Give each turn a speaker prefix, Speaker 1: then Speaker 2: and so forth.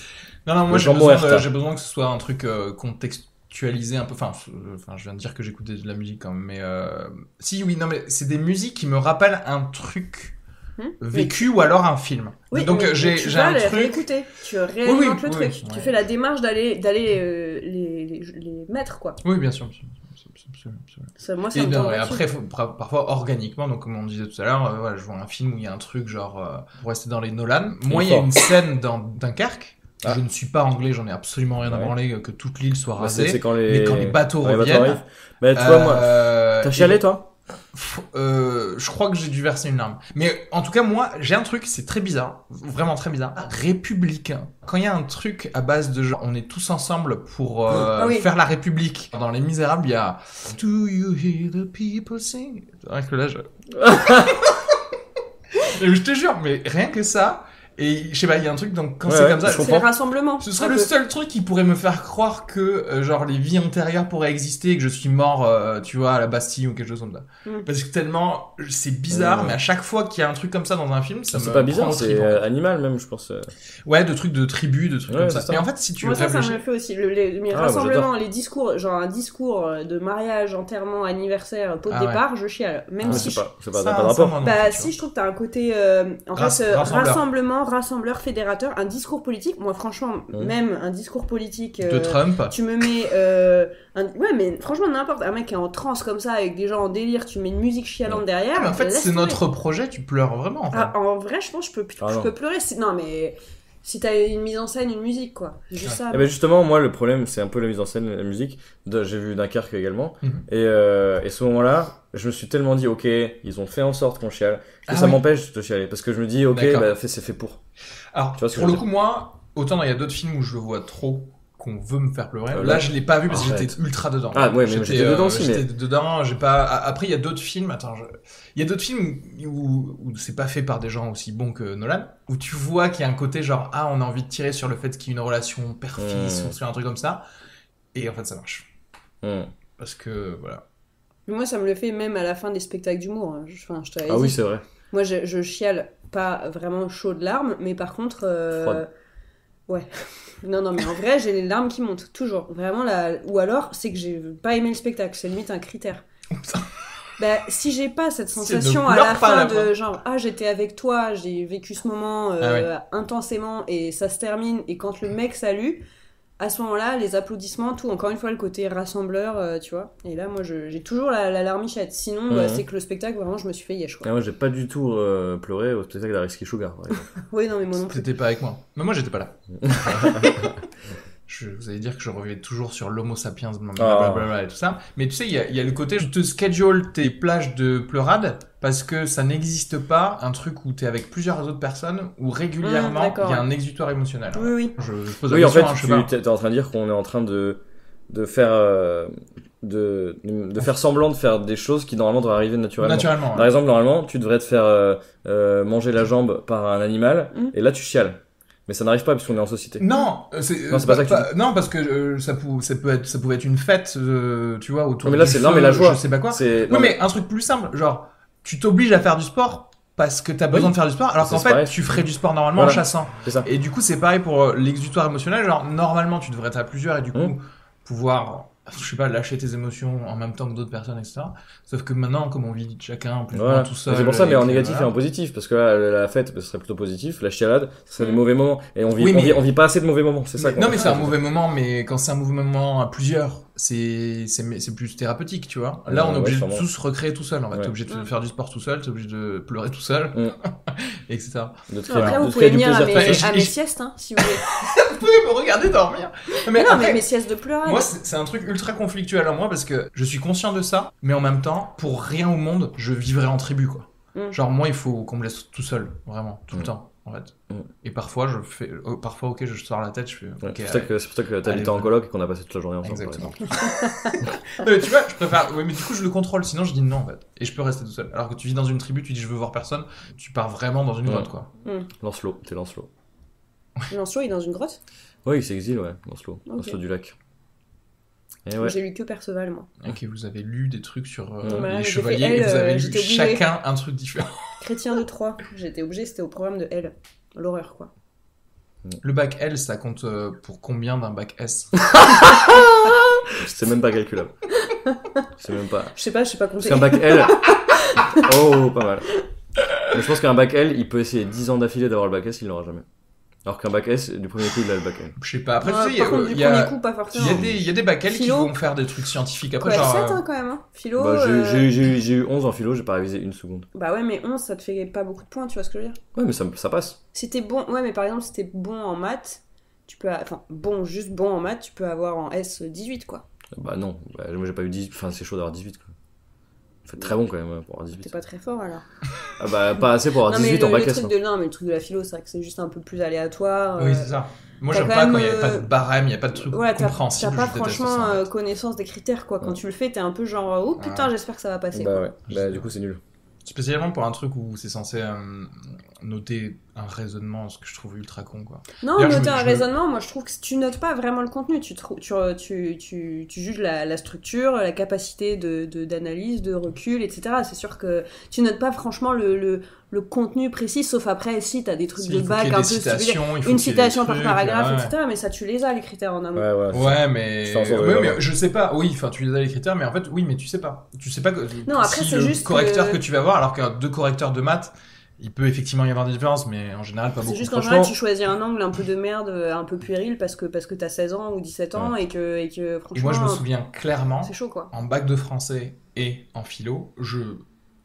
Speaker 1: Non, non, moi,
Speaker 2: Le
Speaker 1: j'ai
Speaker 2: jambon
Speaker 1: besoin,
Speaker 2: Herta.
Speaker 1: de- j'ai besoin que ce soit un truc euh, contextualisé un peu. Enfin, euh, enfin, je viens de dire que j'écoutais de la musique, quand même, mais... euh, Si, oui, non, mais c'est des musiques qui me rappellent un truc
Speaker 3: Hmm
Speaker 1: vécu ou alors un film. Donc,
Speaker 3: mais
Speaker 1: euh, j'ai
Speaker 3: tu
Speaker 1: j'ai
Speaker 3: vas
Speaker 1: un
Speaker 3: les
Speaker 1: truc...
Speaker 3: réécouter. Tu réécoutes
Speaker 1: Oui, oui,
Speaker 3: le
Speaker 1: oui,
Speaker 3: truc.
Speaker 1: oui.
Speaker 3: Tu
Speaker 1: Ouais.
Speaker 3: fais la démarche d'aller d'aller euh, les, les, les mettre quoi.
Speaker 1: Oui, bien sûr, absolument, absolument, absolument, absolument.
Speaker 3: Ça, moi ça
Speaker 1: Et
Speaker 3: me
Speaker 1: non,
Speaker 3: tombe
Speaker 1: et
Speaker 3: dessus.
Speaker 1: après, faut- par- parfois organiquement, donc comme on disait tout à l'heure, euh, voilà, je vois un film où il y a un truc genre, euh, pour rester dans les Nolan, moi il y a
Speaker 2: fort.
Speaker 1: une scène dans Dunkerque,
Speaker 2: Ah.
Speaker 1: je ne suis pas anglais, j'en ai absolument rien à
Speaker 2: Ouais. Bah,
Speaker 1: branler, euh, que toute l'île soit
Speaker 2: C'est c'est
Speaker 1: rasée,
Speaker 2: quand les.
Speaker 1: mais quand les bateaux
Speaker 2: quand les bateaux
Speaker 1: reviennent...
Speaker 2: arrivent. Bah tu vois moi.
Speaker 1: euh,
Speaker 2: T'as chialé toi
Speaker 1: Pff, euh, je crois que j'ai dû verser une larme. Mais en tout cas, moi, j'ai un truc, c'est très bizarre, vraiment très bizarre, républicain. Quand il y a un truc à base de genre, on est tous ensemble pour euh,
Speaker 3: Ah oui.
Speaker 1: faire la République. Dans Les Misérables, il y a Do you hear the people sing Rien que là, je. Et je te jure, mais rien que ça. Et je sais pas, il y a un truc, donc quand
Speaker 2: Ouais,
Speaker 1: c'est
Speaker 2: ouais,
Speaker 1: comme ça,
Speaker 2: je
Speaker 3: c'est
Speaker 2: comprends.
Speaker 3: le rassemblement.
Speaker 1: ce serait
Speaker 3: Un
Speaker 1: le
Speaker 3: peu.
Speaker 1: seul truc qui pourrait me faire croire que euh, genre les vies antérieures pourraient exister et que je suis mort, euh, tu vois, à la Bastille ou quelque chose comme ça.
Speaker 3: Mm.
Speaker 1: Parce que tellement c'est bizarre,
Speaker 2: Mm.
Speaker 1: mais à chaque fois qu'il y a un truc comme ça dans un film, ça me
Speaker 2: C'est pas
Speaker 1: prend
Speaker 2: bizarre,
Speaker 1: au Ah,
Speaker 2: c'est
Speaker 1: trip, en
Speaker 2: euh,
Speaker 1: fait.
Speaker 2: animal même je pense. euh.
Speaker 1: Ouais, de trucs de tribus, de trucs
Speaker 2: Ouais,
Speaker 1: comme
Speaker 2: c'est
Speaker 1: ça.
Speaker 2: ça.
Speaker 1: Mais en fait, si tu
Speaker 3: Moi, ça, ça me
Speaker 1: réfléchis-
Speaker 3: le fait aussi. Le, les, les
Speaker 1: bah,
Speaker 2: Ah,
Speaker 3: rassemblements,
Speaker 2: j'adore.
Speaker 3: les discours, genre un discours euh, de mariage, enterrement, anniversaire, pot de
Speaker 1: Ah ouais.
Speaker 3: départ, je chiale. Même
Speaker 2: Ouais,
Speaker 3: si
Speaker 2: c'est
Speaker 3: je...
Speaker 2: pas c'est pas-
Speaker 1: ça,
Speaker 2: t'as pas de
Speaker 1: ça,
Speaker 2: rapport.
Speaker 1: moi, non,
Speaker 3: Bah,
Speaker 1: tu
Speaker 3: si je trouve que t'as un côté euh, en
Speaker 1: Rass-
Speaker 3: fait, euh,
Speaker 1: rassembleur.
Speaker 3: rassemblement, rassembleur, fédérateur, un discours politique. Moi, franchement,
Speaker 2: Mhm.
Speaker 3: même un discours politique.
Speaker 1: vois.
Speaker 3: euh,
Speaker 1: de Trump.
Speaker 3: tu me mets. euh, un... Ouais, mais franchement, n'importe. Un mec qui est en transe comme ça, avec des gens en délire, tu mets une musique chialante derrière.
Speaker 1: Ah, mais en fait,
Speaker 3: laisse
Speaker 1: c'est
Speaker 3: tomber.
Speaker 1: notre projet, tu pleures vraiment. en fait.
Speaker 3: Ah, en vrai, je pense que je peux, plus-
Speaker 2: Ah,
Speaker 3: je
Speaker 2: non.
Speaker 3: peux pleurer. si- Non, mais si t'as une mise en scène, une musique, quoi. Juste
Speaker 1: Ouais.
Speaker 3: ça.
Speaker 2: Eh ben justement, moi, le problème, c'est un peu la mise en scène, la musique. De- J'ai vu Dunkerque également.
Speaker 1: Mhm.
Speaker 2: Et, euh, et ce moment-là, je me suis tellement dit, ok, ils ont fait en sorte qu'on chiale. Que
Speaker 1: Ah
Speaker 2: ça
Speaker 1: oui.
Speaker 2: m'empêche de chialer. Parce que je me dis, ok,
Speaker 1: D'accord.
Speaker 2: bah, fait- c'est fait pour.
Speaker 1: Alors,
Speaker 2: Tu vois ce que
Speaker 1: pour
Speaker 2: je
Speaker 1: le
Speaker 2: veux
Speaker 1: coup, moi, autant il y a d'autres films où je le vois trop qu'on veut me faire pleurer.
Speaker 2: Euh,
Speaker 1: là,
Speaker 2: là,
Speaker 1: je l'ai pas vu parce que
Speaker 2: arrête.
Speaker 1: j'étais ultra dedans.
Speaker 2: Ah, ouais, mais j'étais dedans aussi, mais-
Speaker 1: J'étais dedans, j'ai pas. a- Après, il y a d'autres films. Attends, je- il y a d'autres films où, où c'est pas fait par des gens aussi bons que Nolan, où tu vois qu'il y a un côté genre ah, on a envie de tirer sur le fait qu'il y ait une relation père-fils
Speaker 2: Hmm.
Speaker 1: ou sur un truc comme ça, et en fait, ça marche
Speaker 2: Hmm.
Speaker 1: parce que voilà.
Speaker 3: Mais Moi, ça me le fait même à la fin des spectacles d'humour. hein. Je- Enfin, je t'avais
Speaker 2: Ah oui,
Speaker 3: dit.
Speaker 2: c'est vrai.
Speaker 3: Moi, je, je chiale pas vraiment chaud de larmes, mais par contre. euh,
Speaker 2: Froide.
Speaker 3: Ouais. Non, non, mais en vrai, j'ai les larmes qui montent, toujours. Vraiment, la... ou alors, c'est que j'ai pas aimé le spectacle, c'est limite un critère.
Speaker 1: Oh, putain.
Speaker 3: Bah, si j'ai pas cette
Speaker 1: C'est de
Speaker 3: sensation à
Speaker 1: pleure
Speaker 3: la
Speaker 1: pas
Speaker 3: fin
Speaker 1: à la
Speaker 3: de
Speaker 1: fin.
Speaker 3: genre, ah, j'étais avec toi, j'ai vécu ce moment euh,
Speaker 1: Ah
Speaker 3: intensément et ça se termine, et quand le mec salue, à ce moment-là, les applaudissements, tout, encore une fois, le côté rassembleur, euh, tu vois. Et là, moi, je- j'ai toujours la, la larmichette. Sinon, bah,
Speaker 2: Mhm.
Speaker 3: c'est que le spectacle, vraiment, je me suis fait yesh, quoi.
Speaker 2: Et moi, j'ai pas du tout euh, pleuré au spectacle d'Areski Sugar. par exemple.
Speaker 3: Oui, non, mais moi non plus.
Speaker 1: T'étais pas avec moi. Mais moi, j'étais pas là. Je, vous allez dire que je reviens toujours sur l'homo sapiens,
Speaker 2: Ah.
Speaker 1: blablabla et tout ça. Mais tu sais, il y, a- il y a le côté, je te schedule tes plages de pleurade parce que ça n'existe pas un truc où t'es avec plusieurs autres personnes où
Speaker 3: Mmh,
Speaker 1: régulièrement il
Speaker 3: d'accord.
Speaker 1: y a un exutoire émotionnel.
Speaker 3: Oui, oui.
Speaker 1: Je, je pose la
Speaker 2: oui, en fait,
Speaker 1: question, hein, je sais pas.
Speaker 2: tu es en train de dire qu'on est en train de, de faire, euh, de, de, de faire semblant de faire des choses qui normalement devraient arriver naturellement.
Speaker 1: Naturellement.
Speaker 2: Par exemple, normalement, tu devrais te faire euh, euh, manger la jambe par un animal,
Speaker 3: Mm.
Speaker 2: et là, tu chiales. Mais ça n'arrive pas puisqu'on est en société.
Speaker 1: Non, euh, c'est
Speaker 2: Non, c'est pas ça que tu
Speaker 1: non, parce que euh, ça, pou- ça peut être, ça pouvait être une fête, euh, tu vois, autour
Speaker 2: Non, mais là,
Speaker 1: du
Speaker 2: c'est-
Speaker 1: feu,
Speaker 2: non, mais la joie.
Speaker 1: je sais pas quoi.
Speaker 2: C'est
Speaker 1: Oui,
Speaker 2: non,
Speaker 1: mais un truc plus simple, genre, tu t'obliges à faire du sport parce que t'as besoin
Speaker 2: Oui.
Speaker 1: de faire du sport, alors
Speaker 2: Ça,
Speaker 1: qu'en
Speaker 2: c'est
Speaker 1: fait,
Speaker 2: pareil.
Speaker 1: tu ferais du sport normalement en
Speaker 2: Voilà.
Speaker 1: chassant.
Speaker 2: C'est ça.
Speaker 1: Et du coup, c'est pareil pour euh, l'exutoire émotionnel, genre, normalement, tu devrais être à plusieurs et du coup,
Speaker 2: Mm.
Speaker 1: pouvoir, je sais pas, lâcher tes émotions en même temps que d'autres personnes, etc. Sauf que maintenant, comme on vit chacun, plus ou moins
Speaker 2: Voilà.
Speaker 1: tout seul.
Speaker 2: C'est pour ça, mais
Speaker 1: et
Speaker 2: en
Speaker 1: que,
Speaker 2: négatif
Speaker 1: voilà.
Speaker 2: et en positif, parce que là, la fête, ce serait plutôt positif, la chialade, ce serait des
Speaker 4: Mm.
Speaker 2: mauvais moments, et on vit,
Speaker 1: Oui,
Speaker 2: on,
Speaker 1: mais-
Speaker 2: vit, on vit pas assez de mauvais moments, c'est ça.
Speaker 1: Mais-
Speaker 2: qu'on-
Speaker 1: non, mais c'est un mauvais moment, mais quand c'est un mauvais moment à plusieurs, c'est c'est c'est plus thérapeutique, tu vois. Là, on
Speaker 2: Euh, Ouais,
Speaker 1: est obligé de
Speaker 2: sûrement.
Speaker 1: tous recréer tout seul. En fait,
Speaker 2: Ouais.
Speaker 1: t'es obligé de
Speaker 3: Mm.
Speaker 1: faire du sport tout seul, t'es obligé de pleurer tout seul,
Speaker 2: Mm.
Speaker 1: etc.
Speaker 2: De te créer,
Speaker 3: Après,
Speaker 2: du-
Speaker 3: vous
Speaker 2: de te
Speaker 3: pouvez
Speaker 2: créer du
Speaker 3: venir à
Speaker 2: plaisir.
Speaker 3: mes,
Speaker 1: toi. Et
Speaker 3: à
Speaker 1: je-
Speaker 3: mes
Speaker 1: et-
Speaker 3: siètes, hein, si vous voulez.
Speaker 1: Vous pouvez me regarder dormir.
Speaker 3: Mais
Speaker 1: Mais
Speaker 3: non, mais
Speaker 1: après-
Speaker 3: mes siestes de pleurer.
Speaker 1: Moi, c'est c'est un truc ultra conflictuel en moi parce que je suis conscient de ça, mais en même temps, pour rien au monde, je vivrais en tribu, quoi.
Speaker 3: Mm.
Speaker 1: Genre, moi, il faut qu'on me laisse tout seul, vraiment, tout le
Speaker 2: Mm.
Speaker 1: temps, en fait.
Speaker 2: Mm.
Speaker 1: Et parfois, je fais, euh, parfois, ok, je sors la tête, je fais, ok,
Speaker 2: Ouais, c'est pour ça
Speaker 1: allez.
Speaker 2: que- c'est pour ça que t'habites
Speaker 1: Allez,
Speaker 2: en
Speaker 1: va.
Speaker 2: coloc et qu'on a passé toute la journée ensemble. par
Speaker 1: Exactement.
Speaker 2: exemple.
Speaker 1: non, mais tu vois, je préfère. Ouais, mais du coup, je le contrôle. Sinon, je dis non, en fait. Et je peux rester tout seul. Alors que tu vis dans une tribu, tu dis je veux voir personne, tu pars vraiment dans une
Speaker 2: Ouais.
Speaker 1: grotte, quoi.
Speaker 2: Lancelot, t'es Lancelot.
Speaker 3: Lancelot, il est dans une grotte
Speaker 2: Oui, il s'exile, ouais, Lancelot.
Speaker 3: Ok.
Speaker 2: Lancelot du lac. Et ouais.
Speaker 3: J'ai lu que Perceval, moi.
Speaker 1: Ok, vous avez lu des trucs sur euh,
Speaker 2: Ouais.
Speaker 3: Ouais,
Speaker 1: les
Speaker 3: j'ai fait
Speaker 1: chevaliers
Speaker 3: elle,
Speaker 1: et vous avez
Speaker 3: euh,
Speaker 1: lu
Speaker 3: j'étais obligée.
Speaker 1: chacun un truc différent.
Speaker 3: Chrétien de Troyes. J'étais obligée, c'était au programme de L. L'horreur, quoi.
Speaker 1: Le bac L, ça compte euh, pour combien d'un bac S
Speaker 2: C'est même pas calculable. C'est même pas.
Speaker 3: Je sais pas, je sais pas compter.
Speaker 2: C'est un bac L. Oh, pas mal. Mais je pense qu'un bac L, il peut essayer 10 ans d'affilée d'avoir le bac S, il l'aura jamais. Alors qu'un bac S, du premier coup, il a le bac L.
Speaker 1: Je sais pas. bah, Après,
Speaker 3: Ouais,
Speaker 1: tu sais, il y a-
Speaker 3: par contre,
Speaker 1: il
Speaker 3: du
Speaker 1: y a.
Speaker 3: premier coup, pas
Speaker 1: Il y, a
Speaker 3: forcément.
Speaker 1: des, il y a des bacs L qui
Speaker 3: Philo.
Speaker 1: vont faire des trucs scientifiques après,
Speaker 3: Ouais,
Speaker 1: genre.
Speaker 3: 7
Speaker 1: euh,
Speaker 3: hein, quand même. Hein. Philo.
Speaker 2: Bah, j'ai-
Speaker 3: euh,
Speaker 2: j'ai- j'ai eu- j'ai eu 11 en philo, j'ai pas révisé une seconde.
Speaker 3: Bah ouais, mais 11, ça te fait pas beaucoup de points, tu vois ce que je veux dire
Speaker 2: Ouais, mais ça, me- ça passe.
Speaker 3: Si t'es bon, ouais, mais par exemple, si t'es bon en maths, tu peux. a- Enfin, bon, juste bon en maths, tu peux avoir en S 18, quoi.
Speaker 2: Bah non, Bah, moi j'ai pas eu 18, enfin c'est chaud d'avoir 18 quoi. Faut être très bon quand même ouais, pour avoir
Speaker 3: T'es
Speaker 2: 18.
Speaker 3: pas très fort alors.
Speaker 2: Ah bah pas assez pour avoir
Speaker 3: non, mais
Speaker 2: 18
Speaker 3: le,
Speaker 2: en bac
Speaker 3: le
Speaker 2: S.
Speaker 3: truc
Speaker 2: hein.
Speaker 3: de non, mais le truc de la philo, c'est vrai que c'est juste un peu plus aléatoire.
Speaker 1: Oui,
Speaker 3: euh,
Speaker 1: c'est ça. Moi,
Speaker 3: t'as
Speaker 1: j'aime
Speaker 3: quand
Speaker 1: pas quand il
Speaker 3: même,
Speaker 1: n'y a pas de
Speaker 3: euh,
Speaker 1: barème, il n'y a pas de truc
Speaker 3: Voilà, t'as t'as
Speaker 1: compréhensible.
Speaker 3: pas
Speaker 1: je déteste
Speaker 3: franchement
Speaker 1: ça.
Speaker 3: euh, connaissance des critères quoi. Quand
Speaker 2: Ouais.
Speaker 3: tu le fais, t'es un peu genre oh putain,
Speaker 1: Ouais.
Speaker 3: j'espère que ça va passer.
Speaker 2: Bah ouais,
Speaker 1: Je
Speaker 2: bah
Speaker 1: sais
Speaker 2: du coup c'est nul.
Speaker 1: Spécialement pour un truc où c'est censé euh, noter un raisonnement, ce que je trouve ultra con quoi.
Speaker 3: Non,
Speaker 1: D'ailleurs, je
Speaker 3: noter
Speaker 1: me-
Speaker 3: un
Speaker 1: je me-
Speaker 3: raisonnement, moi je trouve que si tu notes pas vraiment le contenu, tu, trou- tu, re- tu, tu, tu juges la, la structure, la capacité de de- d'analyse, de, recul, etc. C'est sûr que tu notes pas franchement le, le, le contenu précis, sauf après si t'as des trucs
Speaker 1: Si,
Speaker 3: de
Speaker 1: il faut qu'il
Speaker 3: bac
Speaker 1: y ait
Speaker 3: un peu
Speaker 1: des
Speaker 3: stupide.
Speaker 1: citations, il faut
Speaker 3: Une
Speaker 1: qu'il y ait des
Speaker 3: citation par
Speaker 1: trucs,
Speaker 3: paragraphe,
Speaker 1: ouais.
Speaker 3: etc. Mais ça, tu les as les critères en amont.
Speaker 2: Ouais, ouais.
Speaker 1: Ouais, mais.
Speaker 2: Je t'en sors de
Speaker 1: ouais,
Speaker 2: là,
Speaker 1: mais
Speaker 2: ouais.
Speaker 1: je sais pas, oui, enfin, tu les as les critères, mais en fait, oui, mais tu sais pas. Tu sais pas que.
Speaker 3: Non, après,
Speaker 1: si
Speaker 3: c'est
Speaker 1: le
Speaker 3: juste
Speaker 1: correcteur
Speaker 3: que-
Speaker 1: que... tu vas voir, alors qu'un deux correcteurs de maths, il peut effectivement y avoir des différences, mais en général, pas
Speaker 3: C'est
Speaker 1: beaucoup.
Speaker 3: juste qu'en général,
Speaker 2: franchement-
Speaker 3: tu choisis un angle un peu de merde, un peu puéril, parce que, parce que t'as 16 ans ou 17 ans et, que, et que
Speaker 1: Et
Speaker 3: franchement,
Speaker 1: moi, je me souviens clairement,
Speaker 3: c'est chaud quoi.
Speaker 1: en bac de français et en philo, je.